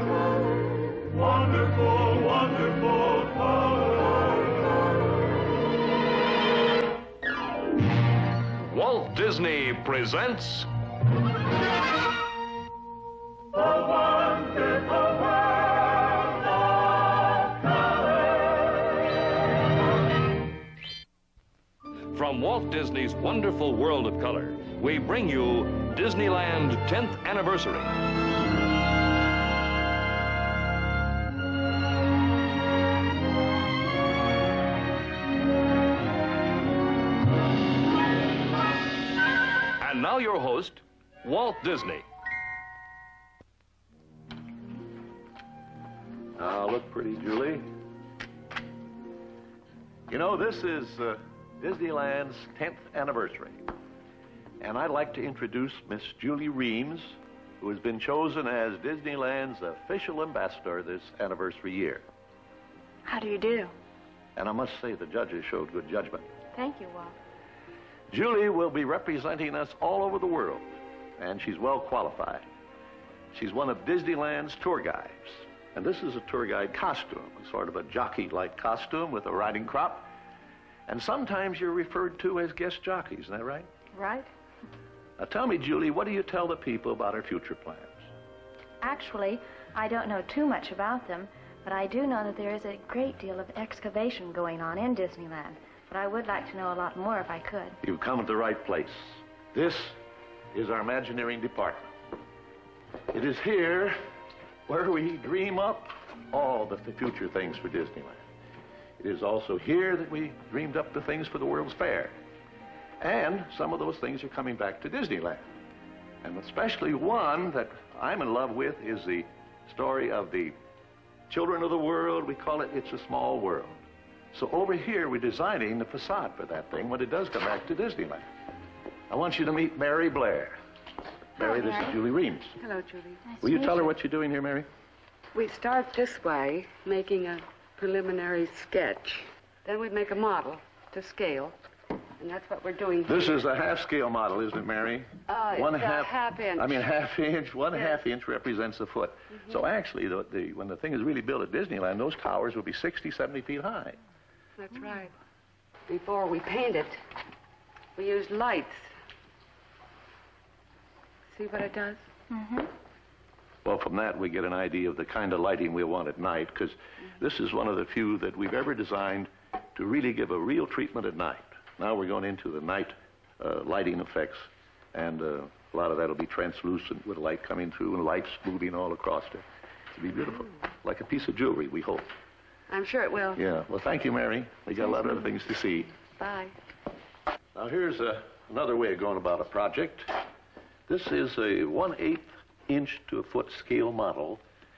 Wonderful, wonderful color. Walt Disney presents From Walt Disney's wonderful world of color, we bring you Disneyland 10th Anniversary. And now your host, Walt Disney. Now, look pretty, Julie. You know, this is uh, Disneyland's 10th anniversary. And I'd like to introduce Miss Julie Reihm, who has been chosen as Disneyland's official ambassador this anniversary year. How do you do? And I must say, the judges showed good judgment. Thank you, Walt. Julie will be representing us all over the world, and she's well qualified. She's one of Disneyland's tour guides. And this is a tour guide costume, sort of a jockey-like costume with a riding crop. And sometimes you're referred to as guest jockeys, isn't that right? Right? Now tell me, Julie, what do you tell the people about our future plans? Actually, I don't know too much about them, but I do know that there is a great deal of excavation going on in Disneyland. But I would like to know a lot more if I could. You've come at the right place. This is our Imagineering department. It is here where we dream up all the, the future things for Disneyland. It is also here that we dreamed up the things for the World's Fair. And some of those things are coming back to Disneyland. And especially one that I'm in love with is the story of the children of the world. We call it It's a Small World. So over here, we're designing the facade for that thing when it does come back to Disneyland. I want you to meet Mary Blair. Mary, this Mary. is Julie Reihm. Hello, Julie. Nice Will you tell her what you're doing here, Mary? We start this way, making a preliminary sketch. Then we make a model to scale, and that's what we're doing here. This is a half-scale model, isn't it, Mary? Uh, it's One a half, half inch. I mean, half inch. One Yes. Half inch represents a foot. So actually, the, the, when the thing is really built at Disneyland, those towers will be 60, 70 feet high. That's right. Before we paint it, we use lights. See what it does? Mm-hmm. Well, from that, we get an idea of the kind of lighting we want at night, because this is one of the few that we've ever designed to really give a real treatment at night. Now we're going into the night uh, lighting effects, and uh, a lot of that will be translucent with light coming through and lights moving all across it. It'll be beautiful, like a piece of jewelry, we hope. I'm sure it will. Yeah, well, thank you, Mary. We got a lot of other things to see. Bye. Now, here's uh, another way of going about a project. This is a 1 8 inch to a foot scale model